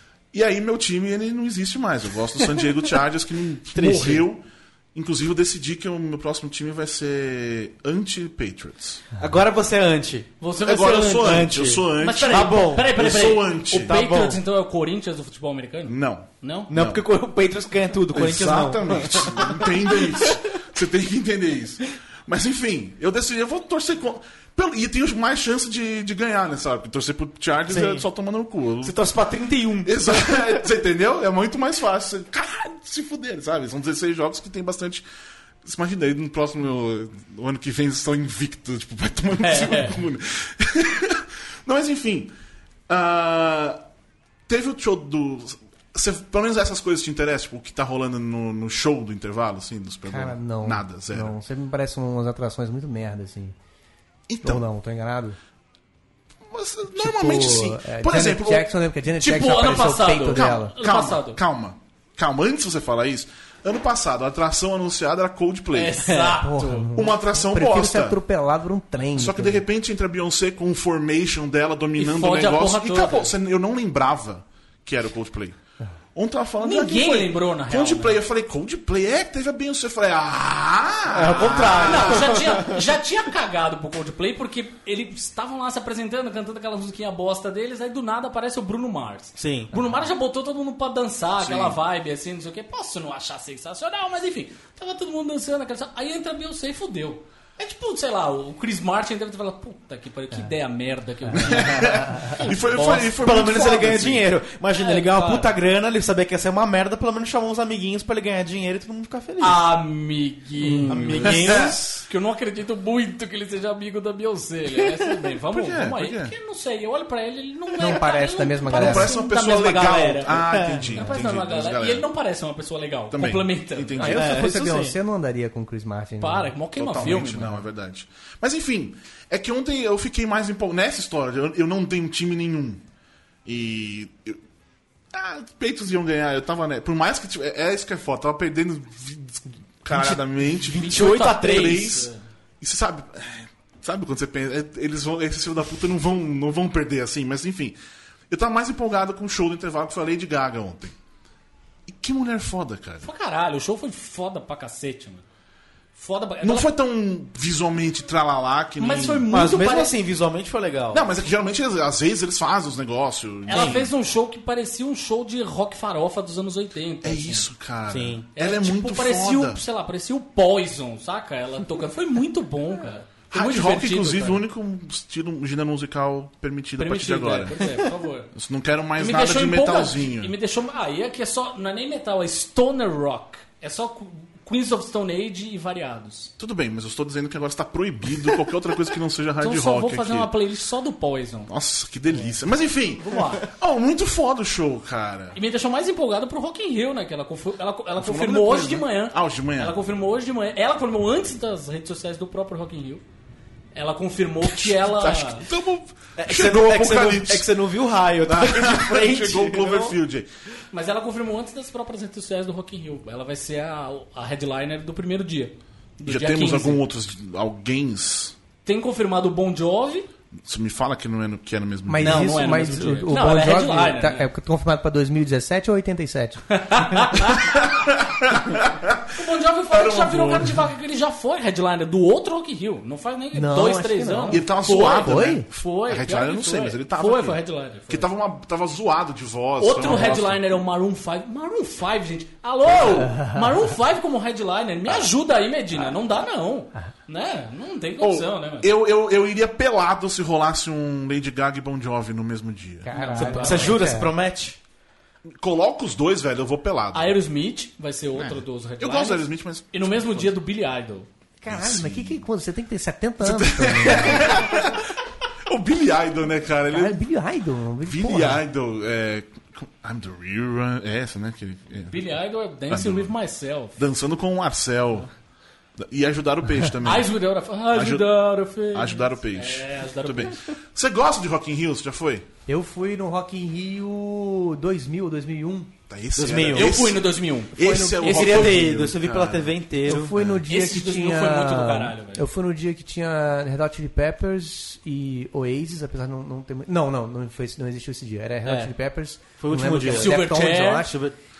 E aí meu time, ele não existe mais. Eu gosto do San Diego Chargers, que não- morreu. Inclusive, eu decidi que o meu próximo time vai ser anti-Patriots. Agora você é anti. Você vai Agora eu ser sou anti. anti, eu sou anti. Mas peraí, Tá bom. peraí, peraí, Eu peraí. sou anti. O Tá Patriots, bom. então, é o Corinthians do futebol americano? Não. Não? Não, Não. porque o Patriots ganha tudo, o Corinthians não. Exatamente. Entenda isso. Você tem que entender isso. Mas enfim, eu decidi, eu vou torcer contra. Pelo- E tenho mais chance de, de ganhar, né, sabe? Porque torcer pro Chargers Sim. é só tomando no cu. Eu- Você torce pra 31. Exato. Você entendeu? É muito mais fácil. Você- Caralho, se fuder, sabe? São 16 jogos que tem bastante Você Imagina aí, no próximo no ano que vem eles estão invictos, tipo, vai tomando É, é, é. cu. né? Não, mas enfim. ah, teve o show do. Você, pelo menos essas coisas te interessam, tipo, o que tá rolando no, no show do intervalo, assim, dos Cara, programas? não. Nada, zero. Não, sempre me parecem umas atrações muito merda, assim. Então, Ou não, tô enganado? você- normalmente Tipo, sim. é, Por Janet exemplo, Jackson, né? Porque a Janet tipo, Jackson ano apareceu passado. o peito Calma. dela. Ano calma, passado. calma, calma. Antes de você falar isso, ano passado a atração anunciada era Coldplay. É, Exato. Porra, não. Uma atração Prefiro bosta. ser atropelado por um trem. Só que de repente entra a Beyoncé com o formation dela E dominando o fode a negócio. porra E toda. acabou. Você- Eu não lembrava que era o Coldplay. Ontem tava falando. Ninguém ah, quem foi? lembrou, na real, né? Coldplay. Eu falei, Coldplay? É, que teve a Beyoncé. Eu falei, ah! É o contrário. Não, já tinha, já tinha cagado pro Coldplay, porque eles estavam lá se apresentando, cantando aquela musiquinha bosta deles, aí do nada aparece o Bruno Mars. Sim. Bruno Mars já botou todo mundo pra dançar, aquela vibe assim, não sei o que. Posso não achar sensacional, mas enfim. Tava todo mundo dançando, aquela... aí entra a Beyoncé e fudeu. É tipo, sei lá, o Chris Martin deve ter falado, puta que pariu, que ideia merda que eu tive. E foi, foi, e foi Pelo muito menos foda, ele ganha assim. dinheiro. Imagina, É, ele ganha uma claro. puta grana, ele sabia que ia ser uma merda, pelo menos chamou uns amiguinhos pra ele ganhar dinheiro e todo mundo ficar feliz. Amiguinho. Amiguinhos. Que eu não acredito muito que ele seja amigo da Beyoncé. né? Mas tudo bem, vamos, Por quê? vamos aí. Por quê? porque eu não sei, eu olho pra ele, ele não é. Não parece ele da mesma Não galera. parece uma da pessoa tá mesma legal. galera. Ah, É. entendi. Não parece entendi, da mesma entendi, galera. E ele não parece uma pessoa legal. Também. Complementando. Entendi. Eu, se É, eu fosse isso a sim. Beyoncé, não andaria com o Chris Martin. né? não. Para, mó queima Totalmente filme. não, mano. é verdade. Mas enfim, é que ontem eu fiquei mais empolgado. Nessa história, eu, eu não tenho time nenhum. E. eu- ah, os peitos iam ganhar, eu tava, né? Por mais que. tipo, é, é isso que é foda, tava perdendo vi- caralhamente. 28 a 3. três. E você sabe. é, Sabe quando você pensa. é, Eles vão. Esses filhos da puta não vão, não vão perder assim, mas enfim. Eu tava mais empolgado com o show do intervalo que foi a Lady Gaga ontem. E que mulher foda, cara. Pra caralho, o show foi foda pra cacete, mano. Foda pra Não Ela- foi tão visualmente tralalá que nem... Mas foi muito Mas mesmo parecido. assim, visualmente foi legal. Não, mas é que geralmente eles- às vezes eles fazem os negócios. Ela Sim. fez um show que parecia um show de rock farofa dos anos 80. É assim. isso, cara. Sim. Ela é, tipo, muito parecia foda. O, sei lá, parecia o Poison, saca? Ela tocando. Foi muito bom, cara. Foi Hard muito rock, divertido, inclusive, cara. o único estilo um gênero musical permitido, a Permitido, partir de É, agora. pois é, por favor. Eu não quero mais me nada deixou de empolgado. metalzinho. E me deixou. Aí é que é só. Não é nem metal, é stoner rock. É só Qu- Queens of Stone Age e variados. Tudo bem, mas eu estou dizendo que agora está proibido qualquer outra coisa que não seja hard Então eu Tá rock só vou fazer aqui. uma playlist só do Poison. Nossa, que delícia. Mas enfim. Vamos lá. Oh, muito foda o show, cara. E me deixou mais empolgado pro Rock in Rio, né? Que ela, confi- ela, ela Foi logo confirmou depois, hoje de né? manhã. Ah, hoje de manhã. Ela confirmou hoje de manhã. Ela confirmou antes das redes sociais do próprio Rock in Rio. Ela confirmou que ela. Acho que tamo... É que, Chegou o você não, é, que você não- apocalipse. é que você não viu o raio, tá? aqui de frente. Chegou o Cloverfield aí. Mas ela confirmou antes das próprias redes sociais do Rock in Rio. Ela vai ser a, a headliner do primeiro dia. Do né? Já dia temos 15. algum outros alguém. Tem confirmado o Bon Jovi. Você me fala que não é no, que é no mesmo Mas dia. Não, isso, não é no mas mesmo dia. o, o Não, Bon ela é Jovi headliner, tá- né? é confirmado pra 2017 ou 87? O Bon Jovi falou que já virou cara de vaca, que ele já foi headliner do outro Rock in Rio. Não faz nem Não, dois, acho três que não. anos. E ele tava Foi, zoado, foi? né? Foi. A headliner pior que eu não sei, foi. mas ele tava. Foi, aqui. um foi headliner. Foi. Porque tava, uma, tava zoado de voz. foi uma Outro bosta. headliner é o Maroon 5. Maroon 5, gente. Alô? Maroon 5 como headliner. Me ajuda aí, Medina. Não dá, não. Né? Não tem Ou, condição, né, mano? eu, eu, eu iria pelado se rolasse um Lady Gaga e Bon Jovi no mesmo dia. Caralho. Você jura? Você promete? Coloca os dois, velho, eu vou pelado. Aerosmith vai ser outro dos headliners. É. eu gosto do Aerosmith, mas. E no mesmo dia do Billy Idol. Caralho, mas que, que quando você tem que ter 70 anos? também. O Billy Idol, né, cara? Ele- Caralho, Billy Idol. Billy porra. Idol. É... I'm the real one. É essa, né? Que ele- é. Billy Idol é Dancing With Myself. Dançando com o Marcel. E ajudar o peixe também. Eyes Without a Face. Ajudar o Face. Ajudar o peixe. É, ajudar Muito o bem. Você gosta de Rock in Rio? Você já foi? Eu fui no Rock in Rio 2000, 2001. Tá, Esse 2000. era- Eu esse- fui no 2001. Esse é o eu Rock queria in ter Rio, Ah. ido, isso eu vi cara. pela TV inteira. Eu fui no dia Esse que 2000 tinha... foi muito do caralho, velho. Eu fui no dia que tinha Red Hot Chili Peppers e Oasis, apesar de não, não ter... muito- Não, não, não, foi, esse- não existiu esse dia. Era Red Hot É. Chili Peppers. Foi o não último lembro dia. o que era, Silverchair. Deftones, eu acho. Silver-